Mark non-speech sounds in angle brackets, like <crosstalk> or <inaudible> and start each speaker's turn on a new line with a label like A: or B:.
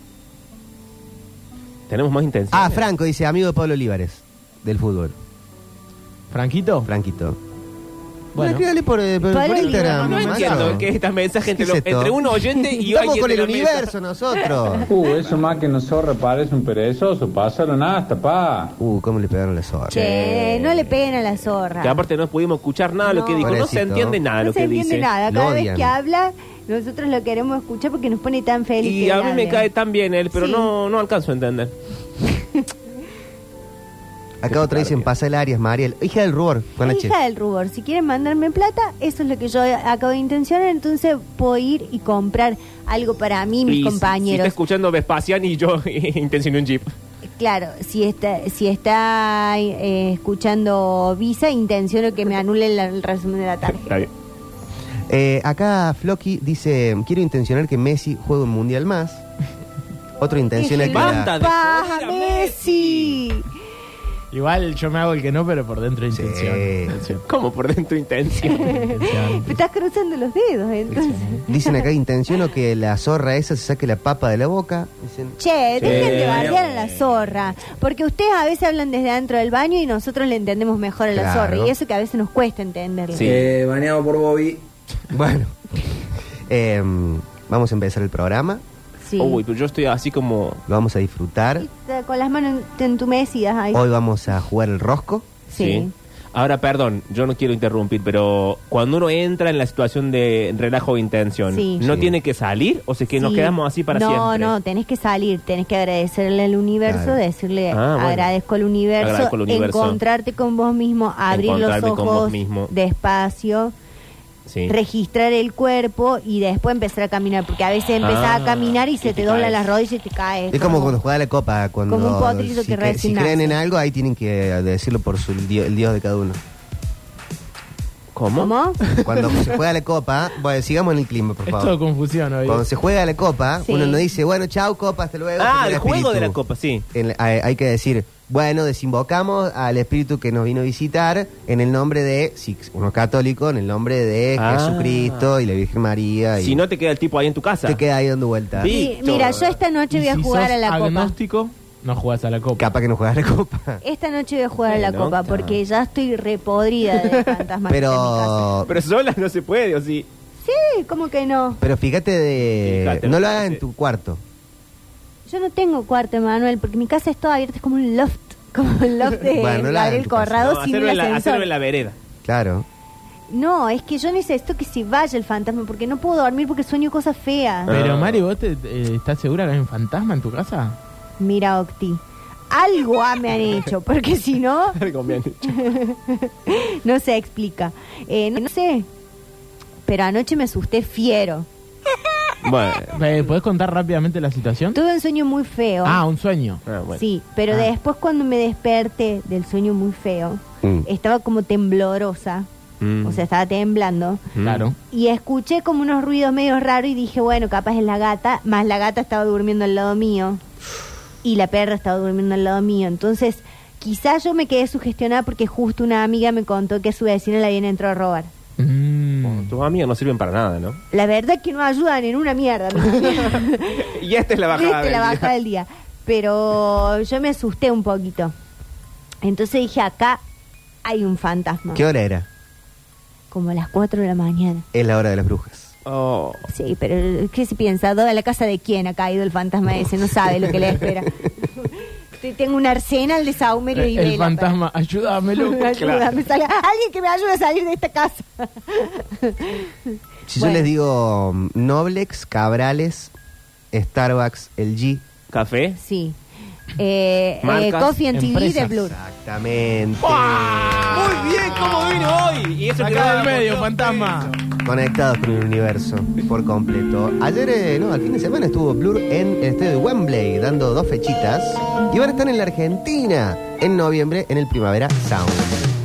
A: Tenemos más intención.
B: Ah, Franco dice, amigo de Pablo Olivares, del fútbol.
C: ¿Franquito?
B: Franquito. Bueno,
C: Bueno.
B: escríbale por, eh, por-
D: Pablo
B: por
D: Olivares.
B: Instagram.
A: No
B: Mazo.
A: entiendo que estas mensajes
B: ¿Qué
A: entre,
B: es
A: los-
B: esto?
A: entre un oyente y
B: Estamos
A: alguien
B: con
A: de
B: el
A: la mesa.
B: universo nosotros.
E: Uh, eso más que no zorra parece un perezoso. Pasaron hasta, pa.
B: Uh, cómo le pegaron la zorra.
D: Che, no le peguen a la
A: Que
D: zorra.
A: aparte no pudimos escuchar nada de lo que
D: No.
A: dijo. No se
B: Pobrecito.
A: entiende nada de
D: No
A: ah, lo
D: se
A: que
D: entiende
A: dice.
D: nada.
B: Lo
D: Cada vez
B: odian.
D: que habla, nosotros lo queremos escuchar porque nos pone tan feliz.
A: Y
D: que
A: a mí me
D: hable.
A: cae tan bien él, pero
D: Sí.
A: no, no alcanzo a entender.
B: Acá otra dicen, pasa el Arias, Mariel. Hija del rubor, con H.
D: Hija del rubor, si quieren mandarme plata, eso es lo que yo acabo de intencionar, entonces puedo ir y comprar algo para mí y mis
A: Y si- Si está
D: compañeros.
A: escuchando Vespasian y yo <laughs> intencioné un jeep.
D: claro, si está, si está eh, escuchando Visa, intenciono que me anulen la- el resumen de la
A: Está
D: tarjeta.
A: bien.
B: Eh, acá Floki dice, quiero intencionar que Messi juegue un mundial
D: <laughs>
B: más. Otro intenciona que... la-
A: Banda de
D: ¡Baja
A: joder a
D: Messi!
C: Igual yo me hago el que no, pero por dentro de
B: Sí.
C: intención. Intención.
A: Como por dentro <laughs> intención.
C: Intención.
D: Te estás cruzando los dedos, entonces.
B: Dicen acá, intenciono que la zorra esa se saque la papa de la boca.
D: <laughs>
B: Dicen,
D: Che, dejen de bardear a la zorra, porque ustedes a veces hablan desde dentro del baño y nosotros le entendemos mejor a la
B: Claro.
D: zorra, y eso que a veces nos cuesta entenderlo.
A: Sí.
F: Eh, baneado por Bobby.
B: bueno. Eh, vamos a empezar el programa,
D: Sí.
A: Uy, pero yo estoy así como.
B: lo vamos a disfrutar.
D: Está Con las manos entumecidas ahí.
B: Hoy vamos a jugar el rosco.
D: Sí.
A: Ahora, perdón, yo no quiero interrumpir, pero cuando uno entra en la situación de relajo de intención,
D: Sí.
A: ¿no
B: Sí.
A: tiene que salir? O sea, que nos
D: Sí.
A: quedamos así para
D: no,
A: siempre.
D: No, tenés que salir, tenés que agradecerle al universo,
B: Claro.
D: decirle
A: Ah, bueno.
D: agradezco al universo,
A: Agradezco al universo.
D: encontrarte con vos mismo, abrir los
A: Encontrarme con vos
D: ojos
A: mismo.
D: despacio,
A: Sí.
D: registrar el cuerpo y después empezar a caminar, porque a veces empezás
A: Ah,
D: a caminar y
A: y
D: se
A: te
D: te doblan
A: caes.
D: las rodillas y te caes.
B: Es como cuando jugaba la copa, cuando
D: Como un potrillo
B: si,
D: que
B: cre-
D: recién
B: si creen en
D: nace.
B: algo, ahí tienen que decirlo por su, dio- el dios de cada uno.
A: ¿Cómo?
D: ¿Cómo?
B: Cuando
A: <laughs>
B: se juega la copa, bueno, sigamos en el clima, por
C: Es todo
B: favor.
C: confusión hoy.
B: Cuando se juega la copa,
D: Sí.
B: uno no dice, bueno, chau, copa, hasta luego.
A: Ah,
B: señor
A: el juego
B: espíritu.
A: de la copa, sí.
B: En la- hay, hay que decir, bueno, desinvocamos al espíritu que nos vino a visitar en el nombre de, si uno es católico, en el nombre de
A: Ah.
B: Jesucristo y la Virgen María. Y
A: Si no te queda el tipo ahí en tu casa.
B: te queda ahí dando vuelta.
A: Sí.
D: Y mira, yo esta noche
C: Y
D: voy a
C: si
D: jugar
C: sos
D: a la copa.
C: agnóstico, no jugás a la copa.
B: Capaz que no juegas la copa.
D: Esta noche voy a jugar a la
A: Bueno,
D: copa
A: está.
D: porque ya estoy repodrida
A: <laughs>
D: de fantasmas.
B: Pero,
A: Pero sola no se puede, o sí.
D: Sí, ¿cómo que no?
B: pero fíjate de...
A: Fíjate,
B: no lo
A: fíjate.
B: hagas en tu cuarto.
D: Yo no tengo cuarto, Manuel, porque mi casa es toda abierta, es como un loft, como el loft
B: <laughs>
D: de
B: Bueno, no la hagan en
D: Gabriel
B: tu casa.
D: Corrado sin
A: hacerlo,
D: el
A: en la, hacerlo
D: ascensor.
A: en la vereda. <laughs>
B: Claro.
D: No, es que yo necesito que se vaya el fantasma, porque no puedo dormir porque sueño cosas feas.
C: Pero
A: Ah.
C: Mari, ¿vos te, eh, estás segura que hay un fantasma en tu casa?
D: Mira, Octi, algo ah, me han hecho, porque si no,
A: Algo me han dicho.
D: no se explica. Eh, no sé, pero anoche me asusté fiero.
A: Bueno.
C: Eh, ¿Podés contar rápidamente la situación?
D: Tuve un sueño muy feo.
C: Ah, un sueño.
A: Ah, bueno.
D: Sí, pero
C: Ah.
D: después cuando me desperté del sueño muy feo,
B: Mm.
D: estaba como temblorosa,
A: Mm.
D: o sea, estaba temblando.
A: Mm.
C: Claro.
D: Y escuché como unos ruidos medio raros y dije, bueno, capaz es la gata, más la gata estaba durmiendo al lado mío. y la perra estaba durmiendo al lado mío. Entonces, quizás yo me quedé sugestionada porque justo una amiga me contó que a su vecina la habían entrado a robar.
C: Mm.
A: Oh, Tus amigas no sirven para nada, ¿no?
D: La verdad es que no ayudan en una mierda. ¿no?
A: <laughs> Y esta es la bajada.
D: Viste
A: del
D: la
A: día.
D: baja del día. Pero yo me asusté un poquito. Entonces dije, acá hay un fantasma.
B: ¿Qué hora era?
D: Como a las 4 de la mañana.
B: Es la hora de las brujas.
D: Sí, pero ¿qué se piensa? ¿Dónde la casa de quién ha caído el fantasma ese? No sabe lo que le espera. Te- Tengo un arsenal de saumerio y
C: Eh, El
D: vela.
C: fantasma, ayúdamelo.
D: pero- <laughs> Ayúdame, sale- Alguien que me ayude a salir de esta casa. <laughs>
B: Si yo
D: Bueno.
B: les digo mm, Noblex, Cabrales, Starbucks, el G.
A: ¿Café?
D: Sí. Eh, eh, Coffee and TV de Blur.
B: Exactamente.
A: Muy bien, ¿cómo vino hoy? Y eso que
C: Acá
A: no-
C: del medio, fantasma.
B: Conectados con el universo por completo. Ayer, eh, no, al fin de semana estuvo Blur en el estadio de Wembley dando dos fechitas. Y van a estar en la Argentina en noviembre en el Primavera Sound.